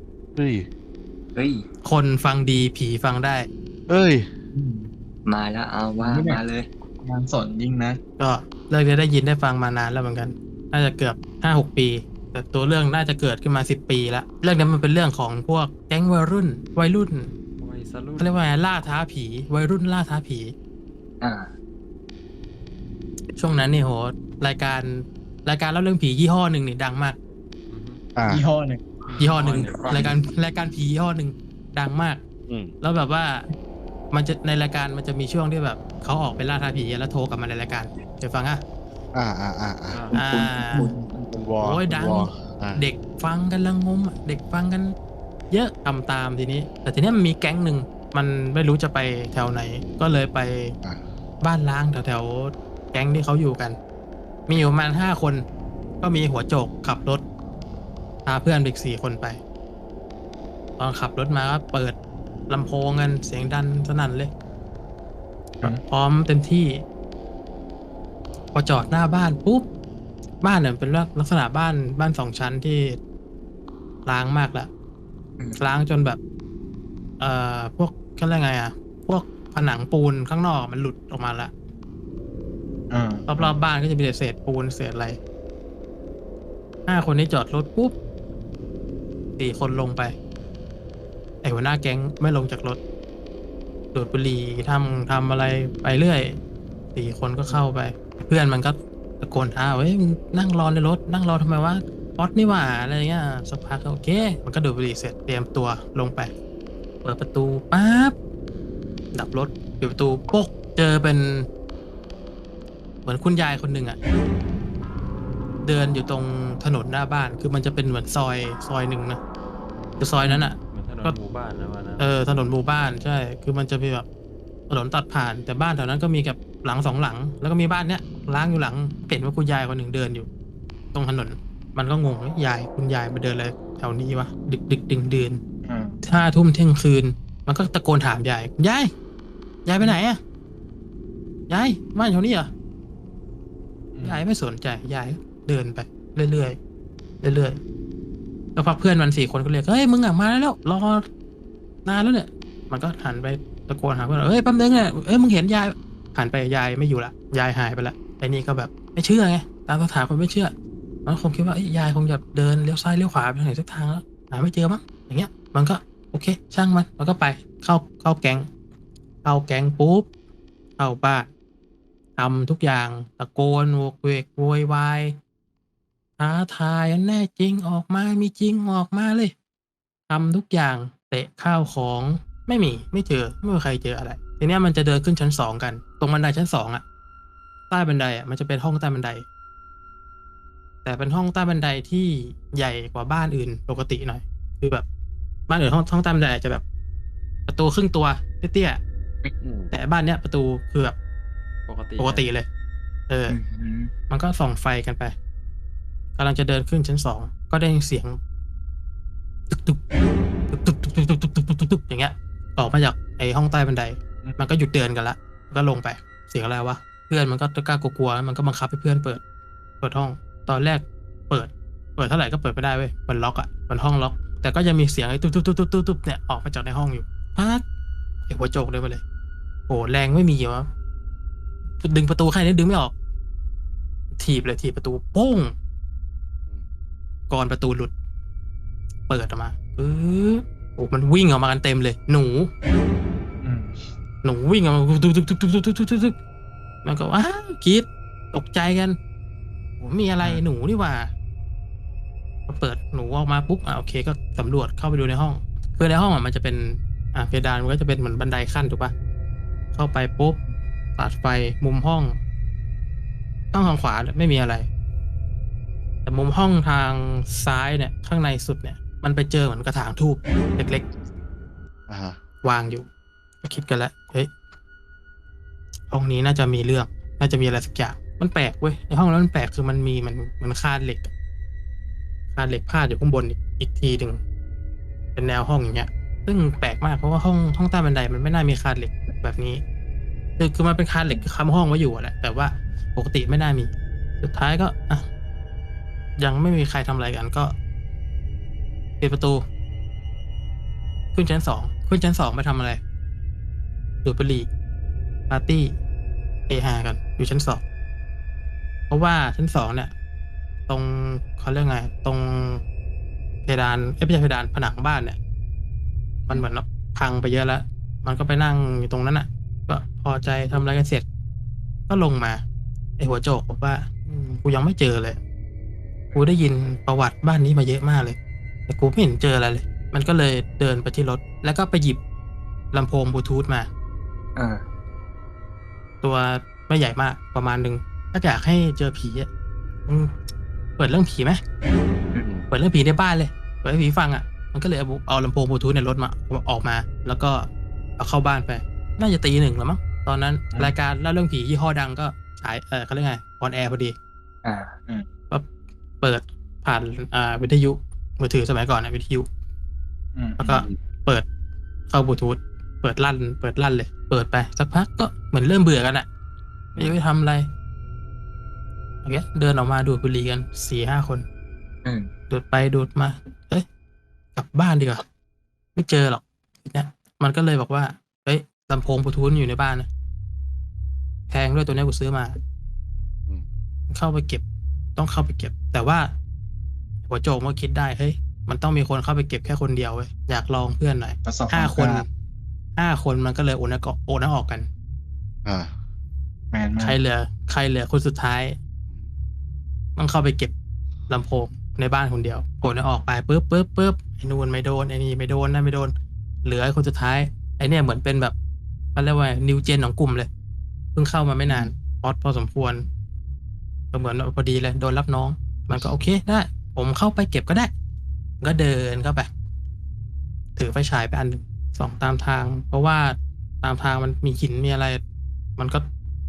เฮ้ย เฮ้ย คนฟังดีผีฟังได้ เอ้ย มาแล้วเอาว่าไม่ได้ มาเลย งานสนยิ่งนะก็เรื่องนี้ได้ยินได้ฟังมานานแล้วเหมือนกัน น่าจะเกือบห้าหกปี แต่ตัวเรื่องน่าจะเกิดขึ้นมาสิบปีละเรื่องนี้มันเป็นเรื่องของพวกแก๊งวัยรุ่น วัยรุ่นวัยสรุ่นเขาเรียกว่าไงล่าท้าผี วัยรุ่นล่าท้าผี อ่า ช่วงนั้นนี่โหรายการรายการเล่าเรื่องผียี่ห้อหนึ่งนี่ดังมากอือฮึอ่ายี่ห้อหนึ่งยี่ห้อหนึ่งยี่ห้อหนึ่งรายการรายการผียี่ห้อหนึ่งดังมาก อืมแล้วแบบว่ามันจะในรายการมันจะมีช่วงที่แบบเขาออกไปล่าท้าผีแล้วโทรกลับมาในรายการเดี๋ยวฟังอะอ่าอ่าอ่าอ่าอ่าเป็นวอโอ้ยดังเป็นวออ่าเด็กฟังกันละงมอะเด็กฟังกัน เยอะทำตามทีนี้ แต่ทีเนี้ยมันมีแก๊งหนึ่งมันไม่รู้จะไปแถวไหน ก็เลยไปอ่าบ้านล้างแถวแถวๆ แก๊งที่เขาอยู่กัน มีอยู่ประมาณห้าคน ก็มีหัวโจกขับรถพาเพื่อนไปอีกสี่คนไป ตอนขับรถมาก็เปิดลำโพงกันเสียงดันสนั่นเลยพร้อมเต็มที่ พอจอดหน้าบ้านปุ๊บ บ้านเนี่ยเป็นลักษณะบ้านบ้านสองชั้นที่ล้างมากแล้วอืม ล้างจนแบบ เอ่อพวกก็เรียกไงอะ พวกผนังปูนข้างนอกมันหลุดออกมาละ อ่ารอบๆบบ้านก็จะมีแต่เศษปูนเศษอะไรห้าคนนี้จอดรถปุ๊บสี่คนลงไป ไอหัวหน้าแก๊งไม่ลงจากรถดูดบุหรี่ทำทำอะไรไปเรื่อยสี่คนก็เข้าไป เพื่อนมันก็ตะโกนท้าเฮ้ยมึงนั่งรอในรถ นั่งรอทำไมวะป๊อตนี่หว่าอะไรเงี้ยสักพักก็โอเค มันก็ดูดบุหรี่เสร็จเตรียมตัวลงไป เปิดประตูปั๊บดับรถปิดประตูปกเจอเป็น เหมือนคุณยายคนหนึ่งอะเดินอยู่ตรงถนนหน้าบ้าน คือมันจะเป็นเหมือนซอยซอยหนึ่งนะคือซอยนั้นอะเหมือนถนนก็หมู่บ้านนะว่านะเออถนนหมู่บ้านใช่ คือมันจะมีแบบถนนตัดผ่าน แต่บ้านแถวนั้นก็มีกับหลังสองหลัง แล้วก็มีบ้านเนี้ยล้างอยู่หลังเห็นว่าคุณยายคนหนึ่งเดินอยู่ ตรงถนน มันก็งงว่ายายคุณยายมาเดินอะไรแถวนี้วะดึกดึกดึงเดินอ่าห้าทุ่มเที่ยงคืน มันก็ตะโกนถามยายยายยายไปไหนอะยายบ้านแถวนี้เหรอ ยายไม่สนใจยายเดินไปเรื่อยๆเรื่อยๆแล้วพักเพื่อนมันสี่คนก็เรียกเฮ้ยมึงอะมาแล้วรอนานแล้วเนี่ย มันก็หันไปตะโกนหาเพื่อนเฮ้ยแป๊บนึงเนี่ยเอ้ยมึงเห็นยายหันไปยายไม่อยู่ละยายหายไปละไอ้นี่ก็แบบไม่เชื่อไงตามสถาคนไม่เชื่อมันคงคิดว่ายยายคงจะเดินเลี้ยวซ้ายเลี้ยวขวาไปทางไหนสักทางแล้วหาไม่เจอมั้งอย่างเงี้ย มันก็โอเค ช่างมันมันก็ไปเข้าเข้าแก๊งเข้าแก๊งปุ๊บเข้าบ้าน ทำทุกอย่างตะโกนโวกเวกโวยวายท้าทายอันแน่จริงออกมามีจริงออกมาเลยทำทุกอย่างเตะข้าวของไม่มีไม่เจอไม่มีใครเจออะไรทีเนี้ยมันจะเดินขึ้นชั้นสองกัน ตรงบันไดชั้นสองอะใต้บันไดอะมันจะเป็นห้องใต้บันได แต่เป็นห้องใต้บันไดที่ใหญ่กว่าบ้านอื่นปกติหน่อย คือแบบบ้านอื่นห้องห้องใต้บันไดอาจจะแบบ ประตูครึ่งตัวเตี้ยอืมๆแต่บ้านเนี้ยประตูคือแบบ ปกติปกติเลย เอออืมมันก็ส่องไฟกันไปกำลังจะเดินขึ้นชั้นสอง ก็ได้ยินเสียงตึกตึกตึกตึกตึกตึกตึกตึกตึกตึกอย่างเงี้ยออกมาจากไอ้ห้องใต้บันได มันก็หยุดเดินกันละก็ลงไป เสียงอะไรวะ เพื่อนมันก็กล้ากลัวๆแล้วมันก็บังคับให้เพื่อนเปิด เปิดห้อง ตอนแรกเปิด เปิดเท่าไหร่ก็เปิดไม่ได้เว้ย มันล็อกอะมันห้องล็อก แต่ก็ยังมีเสียงไอ้ตุ๊บตุ๊บตุ๊บตุ๊บตุ๊บตุ๊บเนี่ยออกมาจากในห้องอยู่พักไอ้หัวโจกเดินมาเลย โอ้แรงไม่มีวะ ดึงประตูแค่นี้ดึงไม่ออก ถีบเลยถีบประตูโป้งก่อนประตูหลุด เปิดออกมาปึ๊อมันวิ่งออกมากันเต็มเลย หนูหนูวิ่งออกมาตุ๊บตุ๊บตุ๊บตุ๊บตุ๊บตุ๊มันก็ว้าคิดตกใจกันมีอะไรหนูนี่ว่าเปิดหนูออกมาปุ๊บอะโอเค ก็สำรวจเข้าไปดูในห้องคือในห้องอะมันจะเป็น อะเพดานมันก็จะเป็นเหมือนบันไดขั้นถูกปะเข้าไปปุ๊บ ตัดไฟมุมห้องห้องทางขวาเนี่ยไม่มีอะไร แต่มุมห้องทางซ้ายเนี่ย ข้างในสุดเนี่ย มันไปเจอเหมือนกระถางทูบเล็กอ่าฮะๆวางอยู่ก็คิดกันแล้วเฮ้ยห้องนี้น่าจะมีเรื่อง น่าจะมีอะไรสักอย่างมันแปลกเว้ยในห้องนั้นมันแปลกคือมันมีมันมันคาดเหล็กอะคาดเหล็กพาดอยู่ข้างบนอีกอีกทีหนึ่งเป็นแนวห้องอย่างเงี้ย ซึ่งแปลกมากเพราะว่าห้องห้องใต้บันไดมันไม่น่ามีคานเหล็กแบบนี้ คือคือมันเป็นคานเหล็กค้ำห้องไว้อยู่อะแหละแต่ว่าปกติไม่น่ามี สุดท้ายก็อะยังไม่มีใครทำอะไรกันก็ปิดประตู ขึ้นชั้นสองขึ้นชั้นสองไปทำอะไรดูดบุหรี่ปาร์ตี้เฮฮากันอยู่ชั้นสองเพราะว่าชั้นสองเนี่ย ตรงเขาเรียกไง ตรงเพดานเอ้ยไม่ใช่เพดานผนังบ้านเนี่ย มันเหมือนพังไปเยอะแล้ว มันก็ไปนั่งอยู่ตรงนั้นอะ ก็พอใจทำอะไรกันเสร็จ ก็ลงมาไอหัวโจกบอกว่าอืมกูยังไม่เจอเลย กูได้ยินประวัติบ้านนี้มาเยอะมากเลย แต่กูไม่เห็นเจออะไรเลย มันก็เลยเดินไปที่รถ แล้วก็ไปหยิบลำโพงบลูทูธมา อ่า ตัวไม่ใหญ่มากประมาณหนึ่งถ้าอยากให้เจอผีอะมึงเปิดเรื่องผีไหมอืม เปิดเรื่องผีในบ้านเลยเปิดให้ผีฟังอะมันก็เลยเอาเอาลำโพงบลูทูธในรถมาออกมา แล้วก็เอาเข้าบ้านไป น่าจะตีหนึ่งแล้วมั้งตอนนั้นอืมรายการเล่าเรื่องผียี่ห้อดังก็ฉายเออเขาเรียกไงออนแอร์พอดี อ่าก็เปิดผ่านอ่าวิทยุมือถือสมัยก่อนนะวิทยุอืมแล้วก็เปิดเข้าบลูทูธเปิดลั่น เปิดลั่นเลย เปิดไปสักพักก็เหมือนเริ่มเบื่อกันอะไม่รู้จะทำอะไรโอเคเดินออกมาดูดบุหรี่กันสี่ห้าคนอืมดูดไปดูดมา เอ้ยกลับบ้านดีกว่า ไม่เจอหรอกเนี่ยมันก็เลยบอกว่าเฮ้ย ลำโพงบลูทูธอยู่ในบ้านนะแพงด้วยตัวเนี้ยกูซื้อมาอืม เข้าไปเก็บ ต้องเข้าไปเก็บ แต่ว่า หัวโจกมาคิดได้เฮ้ยมันต้องมีคนเข้าไปเก็บแค่คนเดียวเว้ยอยากลองเพื่อนหน่อยประสบห้าความคนกล้าห้าคนมันก็เลยโอนกโอนออกกัน อ่า แมนมากใครเหลือ ใครเหลือคนสุดท้าย ต้องเข้าไปเก็บลำโพงในบ้านคนเดียวโอนออกไปปุ๊บปุ๊บปุ๊บไอ้นู่นไม่โดนไอ้นี่ไม่โดนนั่นไม่โดน เหลือไอ้คนสุดท้ายไอ้เนี่ยเหมือนเป็นแบบ เขาเรียกว่านิวเจนของกลุ่มเลย เพิ่งเข้ามาไม่นานพอดพอสมควรก็เหมือนว่าพอดีเลยโดนรับน้อง มันก็โอเคได้ ผมเข้าไปเก็บก็ได้ ก็เดินเข้าไป ถือไฟฉายไปอันหนึ่งส่องตามทาง เพราะว่าตามทางมันมีหินมีอะไร มันก็